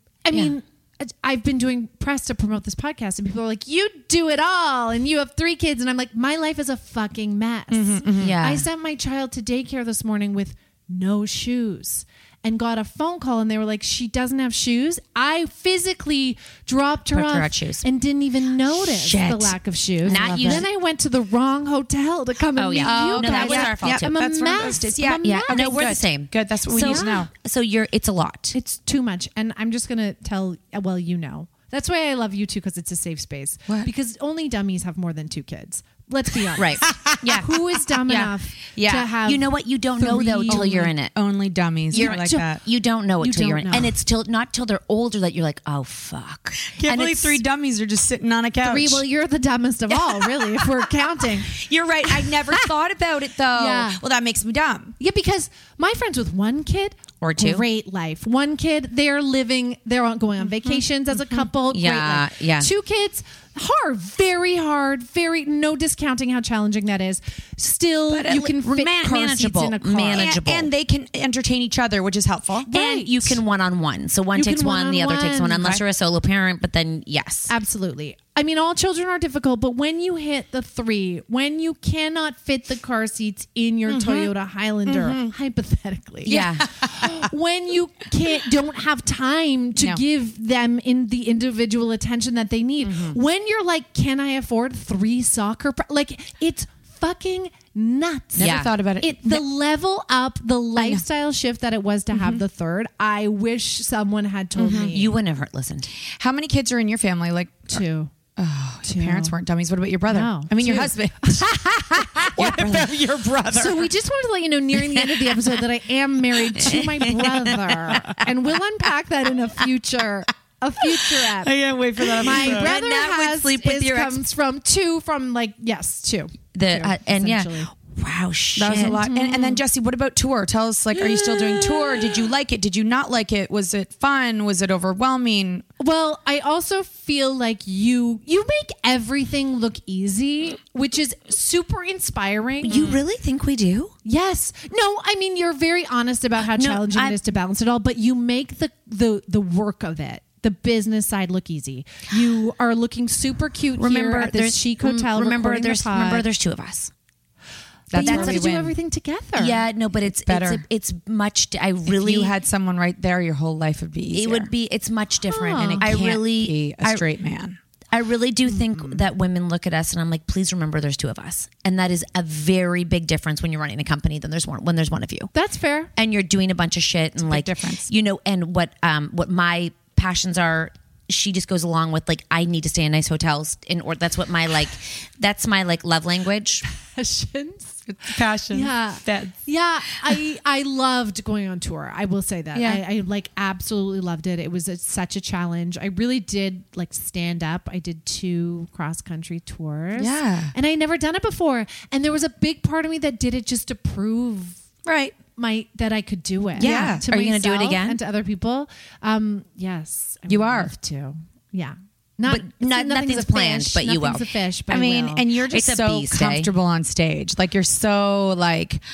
I mean, I've been doing press to promote this podcast, and people are like, "You do it all, and you have three kids," and I'm like, "My life is a fucking mess." Mm-hmm, Yeah. Mm-hmm. I sent my child to daycare this morning with no shoes, and got a phone call, and they were like, "She doesn't have shoes." I physically dropped her Dropped her off out shoes. and didn't even notice Shit. the lack of shoes. Not you- Then I went to the wrong hotel to come and Oh, yeah. meet Oh, you no, that guys. was our fault, Yeah, too. I'm a That's one of those mess. days. Yeah, I'm a yeah. mess. no, we're the good. same. Good. That's what we so, need to know. So you're it's a lot. It's too much. And I'm just going to tell, well, you know. That's why I love you two because it's a safe space. What? Because only dummies have more than two kids. Let's be honest. Right. Yeah. Who is dumb Yeah. enough Yeah. to have. You know what? You don't know, though, three- till you're in it. Only dummies. You're I like so- that. You don't know it You till you're in, don't and know. it's till not till they're older that you're like, oh fuck. Can't and believe it's- three dummies are just sitting on a couch. Three, well, you're the dumbest of all, really, if we're counting. You're right. I never thought about it though. Yeah. Well, that makes me dumb. Yeah, because my friends with one kid Or two. great life. One kid, they're living, they're on- going on vacations as a couple. great Mm-hmm. Yeah, life. yeah. Two kids, hard, very hard, very no discounting how challenging that is. Still, you can fit uh, man- car manageable, seats in a car. manage- And, Manageable. and they can entertain each other, which is helpful. And you can one on one. So one You takes can one, the other takes one, one-on-one. Uh, unless you're a solo parent. But then yes, Absolutely. I mean, all children are difficult, but when you hit the three, when you cannot fit the car seats in your Mhm. Mm-hmm. Toyota Highlander, Mhm. hypothetically, Yeah. when you can't, don't have time to No. give them in the individual attention that they need, Mm-hmm. when you're like, can I afford three soccer? Pr-? Like, it's fucking nuts. Never Yeah. thought about it. It the level up, the lifestyle shift that it was to Mm-hmm. have the third. I wish someone had told me. You wouldn't have heard- listened. How many kids are in your family? Like two. Oh, your parents weren't dummies. What about your brother? I mean, your two. husband. what about your brother? So we just wanted to let you know nearing the end of the episode that I am married to my brother, and we'll unpack that in a future. A future app. I can't wait for that My episode. brother And that would has, sleep with is- your ex- comes from two, from like yes, two. The Two, uh, and yeah, essentially. wow, shit. That was a lot. And, and Mm. then Jesse, what about tour? Tell us, like, are you still doing tour? Did you like it? Did you not like it? Was it fun? Was it overwhelming? Well, I also feel like you you make everything look easy, which is super inspiring. You really think we do? Yes. No, I mean you're very honest about how No, challenging I- it is to balance it all, but you make the the the work of it. The business side look easy. You are looking super cute. Remember, here at there's- this chic mm, hotel. rem- remember, recording the there's- pod. remember, there's two of us. That's But you where have we to do win. everything together. Yeah, no, but it's better. It's, it's much. I really if you had someone right there, your whole life would be easier. It would be. It's much different, and it I can't Mm-hmm. really be a I- straight man. I really do think that women look at us, and I'm like, please remember, there's two of us, and that is a very big difference when you're running a company than there's one when there's one of you. That's fair. And you're doing a bunch of shit, and like, difference. you know, and what um what my passions are. She just goes along with like I need to stay in nice hotels, in or that's what my like, that's my like love language. Passions, passions, Yeah. Yeah, I I loved going on tour. I will say that. Yeah. I, I like absolutely loved it. It was a, such a challenge. I really did like stand up. I did two cross country tours. Yeah. and I had never done it before. And there was a big part of me that did it just to prove right my that I could do it. Yeah. to Are you gonna do it myself again? and to other people? Um, yes, I You would are. love to. Yeah. Not, But not- it's- nothing's a planned, fish, but you will. nothing's A fish, but I mean, will. and you're just It's a so beast, eh? comfortable on stage. Like you're so like.